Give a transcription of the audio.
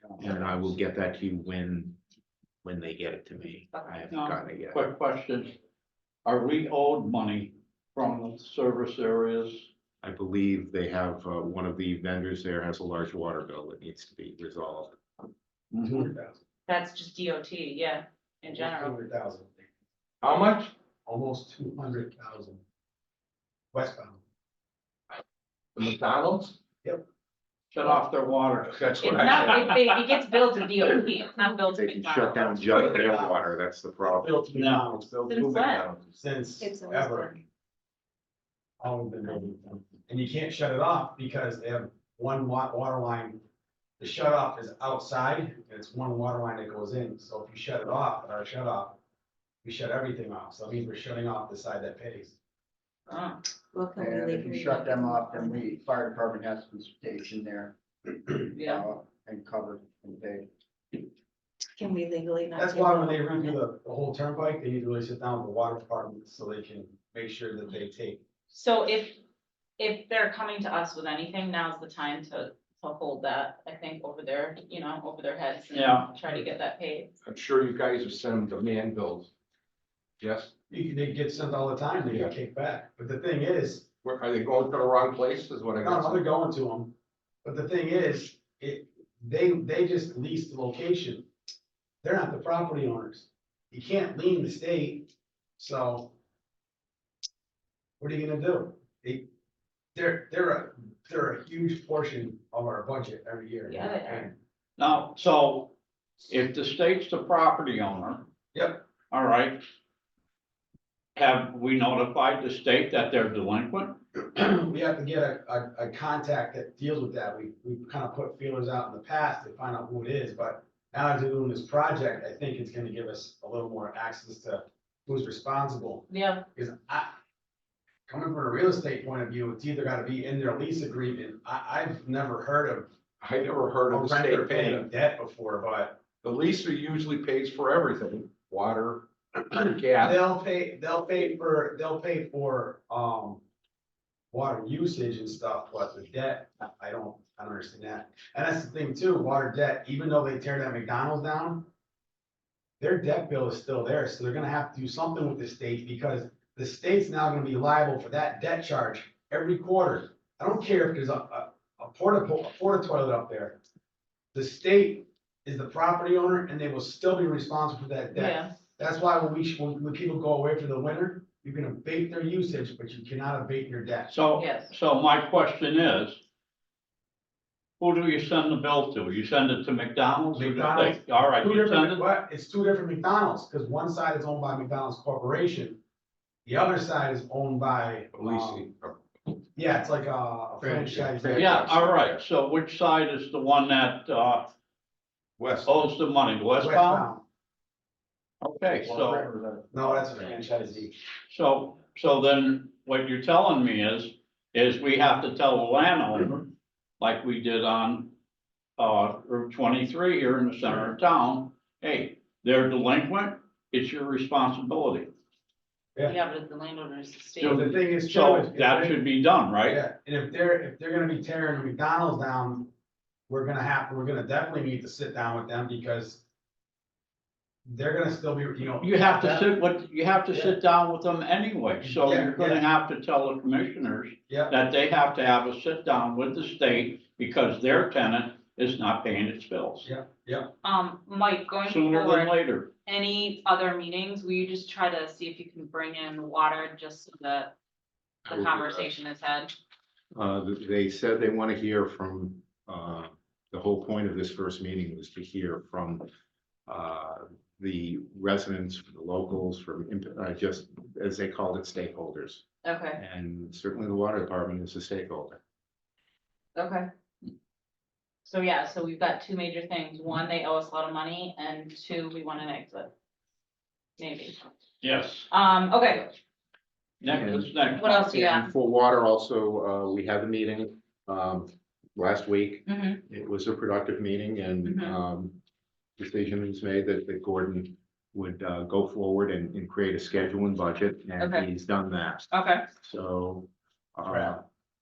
and I will get that to you when, when they get it to me. I haven't gotten it yet. Quick question. Are we owed money from the service areas? I believe they have, uh, one of the vendors there has a large water bill that needs to be resolved. Mm-hmm. That's just DOT, yeah, in general. Hundred thousand, How much? almost two hundred thousand. Westbound. The McDonald's? Yep. Shut off their water. That's It's not, it, it gets billed to DOT, it's not billed to They can shut McDonald's. down just their water, that's the problem. Built now, Since when? since It's always ever. been. All of them, built. and you can't shut it off because they have one wa- water line. The shut off is outside, and it's one water line that goes in, so if you shut it off, at our shut off. We shut everything off, so that means we're shutting off the side that pays. Oh, Look, I'm And if leaving you it shut them open. off, then the fire department has to station there. Yeah. uh, And covered and paid. Can we legally not? That's give why them when they open run through it? the, the whole turnpike, they usually sit down with the water department so they can make sure that they take. So if, if they're coming to us with anything, now's the time to, to hold that, I think, over their, you know, over their heads. and Yeah. Try to get that paid. I'm sure you guys have sent them demand bills. Yes, You, they get sent all the time, they get kicked back, but the thing is, where, are they going to the wrong place is what I No, got. no, they're going to them, but the thing is, it, they, they just lease the location. They're not the property owners, you can't lean the state, so. What are you gonna do? They, they're, they're a, they're a huge portion of our budget every year. Yeah, they are. Now, so if the state's the property owner. Yep. All right. Have we notified the state that they're delinquent? And We have to get a, a, a contact that deals with that, we, we kind of put feelers out in the past to find out who it is, but. Now that we're doing this project, I think it's gonna give us a little more access to who's responsible. Yeah, Because I, coming from a real estate point of view, it's either gotta be in their lease agreement, I, I've never heard of. I never heard a of Oh, the renter state paying a paying. debt before, but The leaser usually pays for everything, water, gas. they'll pay, they'll pay for, they'll pay for, um. Water usage and stuff, but the debt, I- I don't, I don't understand that, and that's the thing too, water debt, even though they tear that McDonald's down. Their debt bill is still there, so they're gonna have to do something with the state, because the state's now gonna be liable for that debt charge every quarter. I don't care if there's a, a, a porta, po- a porta toilet up there. The state is the property owner and they will still be responsible for that debt. yeah, That's why when we, when, when people go away for the winter, you can abate their usage, but you cannot abate your debt. So, yes. so my question is. Who do you send the bill to? You send it to McDonald's? or the McDonald's. state? All right, Two you send different, it, what, it's two different McDonald's, because one side is owned by McDonald's Corporation. The other side is owned by, um, Leasing. uh, yeah, it's like a- a franchise. Franchise. yeah, all right, so which side is the one that, uh, West. Oh, owes the money, westbound? Westbound. Okay, so, No, that's a franchisee. so, so then what you're telling me is, is we have to tell the Mhm. landowner, like we did on, uh, Route twenty-three here in the center of town, hey, they're delinquent, it's your responsibility. yeah. Yeah, but the landowner is the state. So the thing is, Joe, So is that should be done, right? Yeah, and if they're, if they're gonna be tearing the McDonald's down, we're gonna have, we're gonna definitely need to sit down with them because they're gonna still be, you know. You have to sit with, you have to sit down with them anyway, so Yeah, you're gonna have to tell the commissioners Yeah, that they have to have a sit down with the state because their tenant is not paying its bills. Um, Mike, going Sooner forward, than later. any other meetings, will you just try to see if you can bring in water just so that I will the do that. conversation is had? Uh, they said they want to hear from, uh, the whole point of this first meeting was to hear from, uh, the residents, from the locals, from, imp- uh, just, as they called it, stakeholders. Okay, And certainly the water department is a stakeholder. okay. So yeah, so we've got two major things. One, they owe us a lot of money and two, we want an exit. Maybe. Yes. Um, okay, Next, what's next. what else do you have? And for water also, uh, we had a meeting, um, last week. Mhm. It was a productive meeting and, Mhm. um, decision was made that, that Gordon would, uh, go forward and, and create a schedule and budget, Okay. and he's done that. Okay, So, um, uh, Draft.